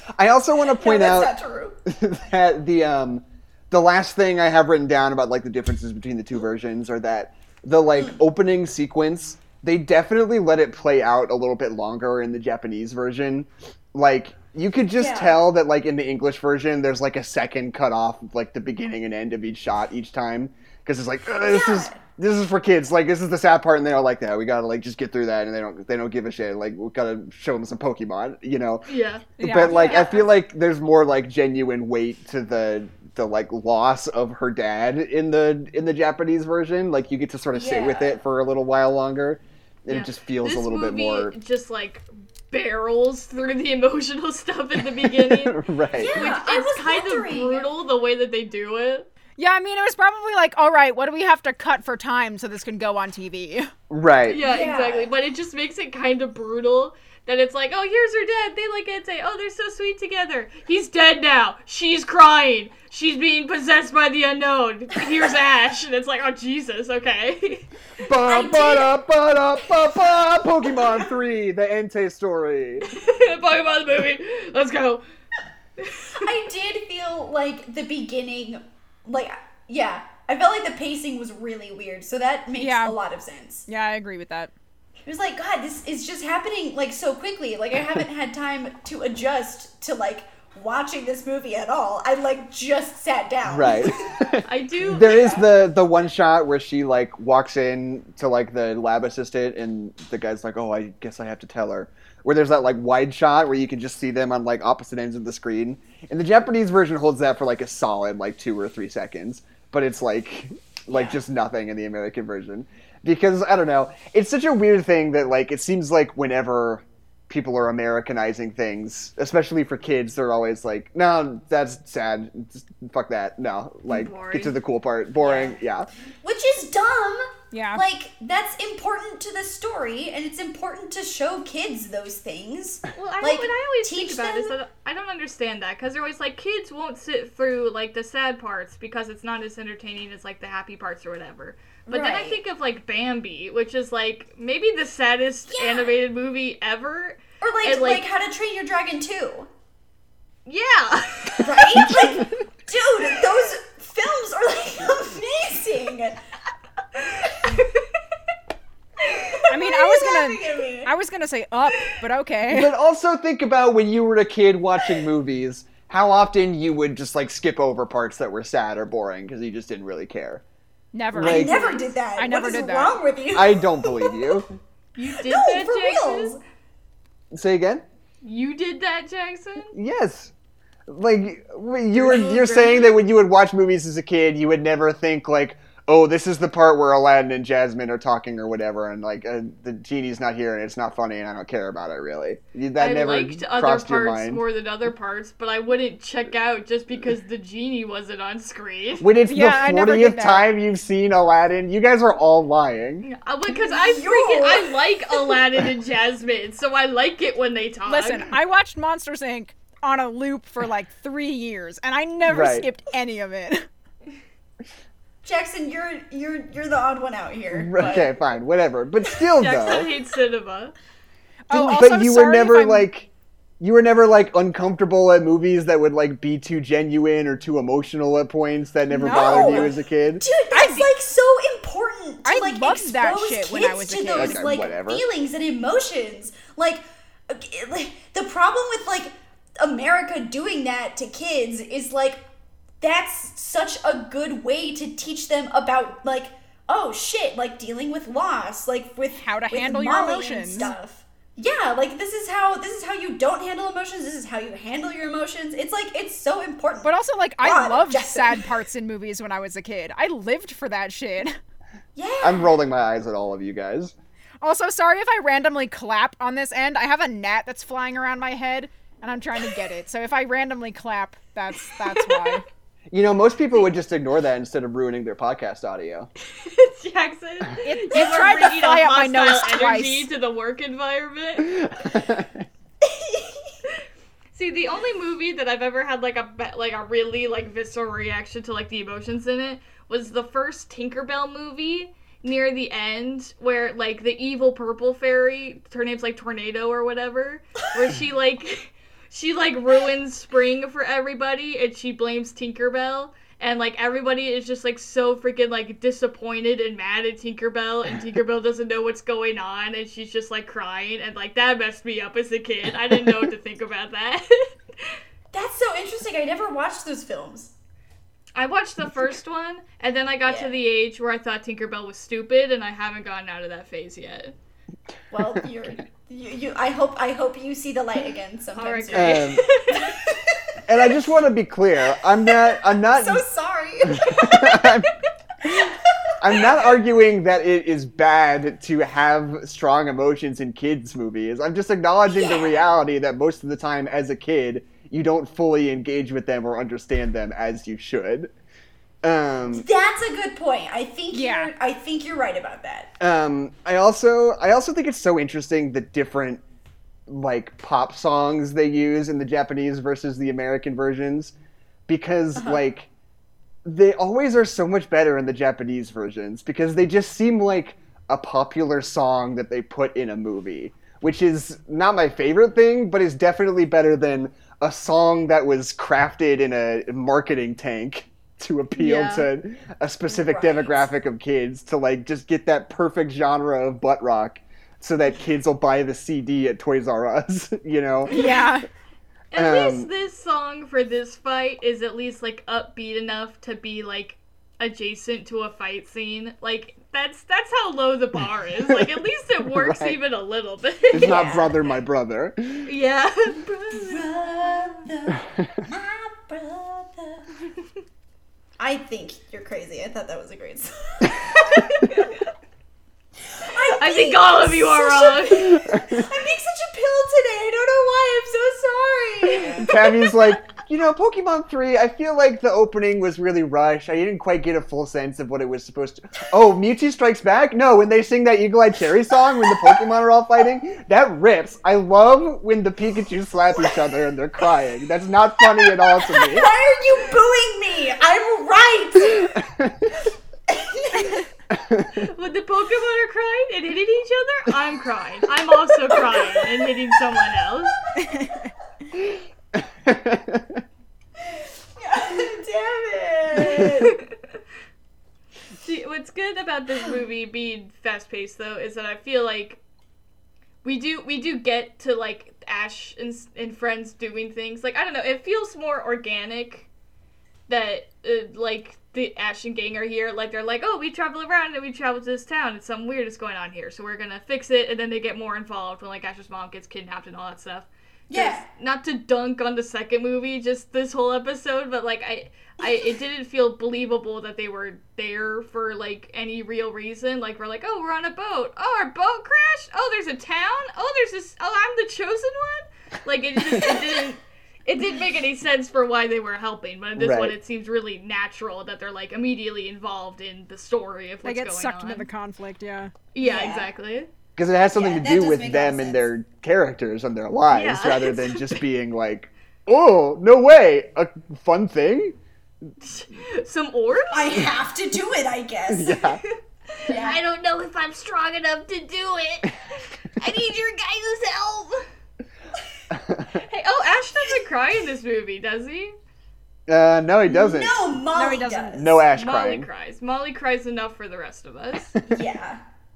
I also want to No, point out that's not true. that the um the last thing I have written down about like the differences between the two versions are that the like opening sequence they definitely let it play out a little bit longer in the Japanese version. Like You could just Yeah. tell that, like in the English version, there's like a second cut off, of, like the beginning and end of each shot each time, because it's like "Ugh, this is Yeah. this is for kids. Like this is the sad part, and they don't like that. We gotta like just get through that, and they don't they don't give a shit. Like we gotta show them some Pokemon, you know. Yeah. Yeah. but like I Yeah. feel like there's more like genuine weight to the the like loss of her dad in the in the Japanese version. Like you get to sort of sit with Yeah. it for a little while longer, and Yeah. it just feels this a little movie bit more just like barrels through the emotional stuff at the beginning. right. Yeah. Which I is was kind wondering. of brutal the way that they do it. Yeah, I mean, it was probably like, all right, what do we have to cut for time so this can go on TV? Right. Yeah, Yeah. exactly. But it just makes it kind of brutal that it's like, oh, here's her dad. They like it say, oh, they're so sweet together. He's dead now. She's crying. She's being possessed by the unknown. Here's Ash, and it's like, oh Jesus, okay. Ba did- ba da ba da ba ba Pokemon 3, the Entei story. Pokemon the movie. Let's go. I did feel like the beginning, like yeah, I felt like the pacing was really weird. So that makes Yeah. a lot of sense. Yeah, I agree with that. It was like God, this is just happening like so quickly. Like I haven't had time to adjust to like watching this movie at all. I like just sat down. Right. I do. there is the the one shot where she like walks in to like the lab assistant and the guy's like, "Oh, I guess I have to tell her." Where there's that like wide shot where you can just see them on like opposite ends of the screen. And the Japanese version holds that for like a solid like 2 or 3 seconds, but it's like like just nothing in the American version. Because I don't know, it's such a weird thing that like it seems like whenever people are Americanizing things, especially for kids. They're always like, "No, that's sad. Just fuck that. No, like Boring. get to the cool part. Boring. Yeah, Which is dumb. Yeah. Like that's important to the story, and it's important to show kids those things. Well, I, Like, what I always think teach about is them- that I don't understand that because they're always like kids won't sit through like the sad parts because it's not as entertaining as like the happy parts or whatever. But then I Right. think of like Bambi, which is like maybe the saddest Yeah. animated movie ever. Or like, And, like like- How to Train Your Dragon Two. Yeah, right? Like, dude, those films are like amazing. I mean, I was gonna- gonna. I was gonna say up, but okay. but also think about when you were a kid watching movies. How often you would just like skip over parts that were sad or boring because you just didn't really care. Never. Like- never did that. I never what is did that. wrong with you? I don't believe you. you did no, that, for Jackson. reals. Say again. You did that, Jackson. Yes. Like you were you're saying that when you would watch movies as a kid, you would never think like, "Oh, this is the part where Aladdin and Jasmine are talking or whatever and like uh, the genie's not here and it's not funny and I don't care about it really." You- That I never liked other crossed parts your mind. more than other parts, but I wouldn't check out just because the genie wasn't on screen. When it's Yeah, I the never did 40th that. time you've seen Aladdin, you guys are all lying. Because Uh, I Yo. freaking I like Aladdin and Jasmine, so I like it when they talk. Listen, I watched Monsters Inc. on a loop for like three years, and I never Right. skipped any of it. Jackson, you're you're you're the odd one out here. but- Okay, fine, whatever. But still though. Jackson hates cinema. Oh, Didn't- also, but you sorry were if never I'm- like you were never like uncomfortable at movies that would like be too genuine or too emotional at points that never No. bothered you as a kid. Dude, that's like so important to I like expose loved that kids shit when I was a to kid. those Okay, like uh, whatever. feelings and emotions. Like, okay, like, the problem with like America doing that to kids is like that's such a good way to teach them about like oh shit like dealing with loss like with How to with handle your mommy and emotions. stuff. Yeah, like this is how this is how you don't handle emotions. This is how you handle your emotions. It's like it's so important. But also, like, I God, loved Jackson. sad parts in movies when I was a kid. I lived for that shit. yeah, I'm rolling my eyes at all of you guys. Also, sorry if I randomly clap on this end. I have a gnat that's flying around my head, and I'm trying to get it. So if I randomly clap, that's that's why. You know, most people would just ignore that instead of ruining their podcast audio. Jackson, it, it tried to fly up my nose energy twice. to the work environment. See, the only movie that I've ever had like a be- like a really like visceral reaction to like the emotions in it was the first Tinkerbell movie near the end where like the evil purple fairy, her name's like Tornado or whatever, where she like she like ruins spring for everybody and she blames Tinkerbell and like everybody is just like so freaking like disappointed and mad at Tinkerbell and Tinkerbell doesn't know what's going on and she's just like crying and like that messed me up as a kid. I didn't know what to think about that. That's so interesting. I never watched those films. I watched the first one and then I got Yeah. to the age where I thought Tinkerbell was stupid and I haven't gotten out of that phase yet. Well, you're you, you I hope I hope you see the light again All sometime right, soon. guys. Um, and I just want to be clear. I'm not. I'm not. Um, So sorry. I'm, I'm not arguing that it is bad to have strong emotions in kids' movies. I'm just acknowledging the Yeah. reality that most of the time, as a kid, you don't fully engage with them or understand them as you should. Um, That's a good point. I think Yeah. you're I think you're right about that. um, I also, I also think it's so interesting the different like pop songs they use in the Japanese versus the American versions because like they always are so much better in the Japanese versions because they just seem like a popular song that they put in a movie, which is not my favorite thing, but is definitely better than a song that was crafted in a marketing tank to appeal Yeah. to a specific Right. demographic of kids to like just get that perfect genre of butt rock so that kids will buy the CD at Toys R Us, you know? Yeah. At Um, least this song for this fight is at least like upbeat enough to be like adjacent to a fight scene. Like that's that's how low the bar is. Like at least it works Right. even a little It's bit. not Yeah. brother, my brother. yeah. Brother, my brother. I think you're crazy. I thought that was a great song. I think all of you are such a- wrong. I'm being such a pill today. I don't know why. I'm so sorry. Tammy's like, you know, Pokemon 3, I feel like the opening was really rushed. I didn't quite get a full sense of what it was supposed to. Oh, Mewtwo Strikes Back? No, when they sing that Eagle Eye Cherry song when the Pokemon are all fighting, that rips. I love when the Pikachu slap each other and they're crying. That's not funny at all to me. Why are you booing me? I'm right. When the Pokemon are crying and hitting each other, I'm crying. I'm also crying and hitting someone else. Damn it. See, what's good about this movie being fast paced though is that I feel like we do we do get to like Ash and s- and friends doing things. Like I don't know, it feels more organic that uh, like the Ash and gang are here. Like they're like, oh, we travel around and we travel to this town and something weird is going on here, so we're gonna fix it. And then they get more involved when like Ash's mom gets kidnapped and all that stuff. Yeah. Just not to dunk on the second movie, just this whole episode, but like I, I it didn't feel believable that they were there for like any real reason. Like we're like, oh, we're on a boat. Oh, our boat crashed. Oh, there's a town. Oh, there's this. Oh, I'm the chosen one. Like it just it didn't. It didn't make any sense for why they were helping, but in this one Right. it seems really natural that they're like immediately involved in the story of They what's get going sucked on. into the conflict, yeah. yeah, Yeah. exactly. Because it has something Yeah, to that do does with make a lot of them and sense. their characters and their lives Yeah. rather than just being like, oh, no way, a fun thing? Some orbs. I have to do it, I guess. Yeah. Yeah. I don't know if I'm strong enough to do it. I need your guys' help. hey, oh, Ash doesn't cry in this movie, does he? Uh, no, he doesn't. No, Molly he doesn't. does. No Ash Molly crying. cries. Molly cries enough for the rest of us. Yeah.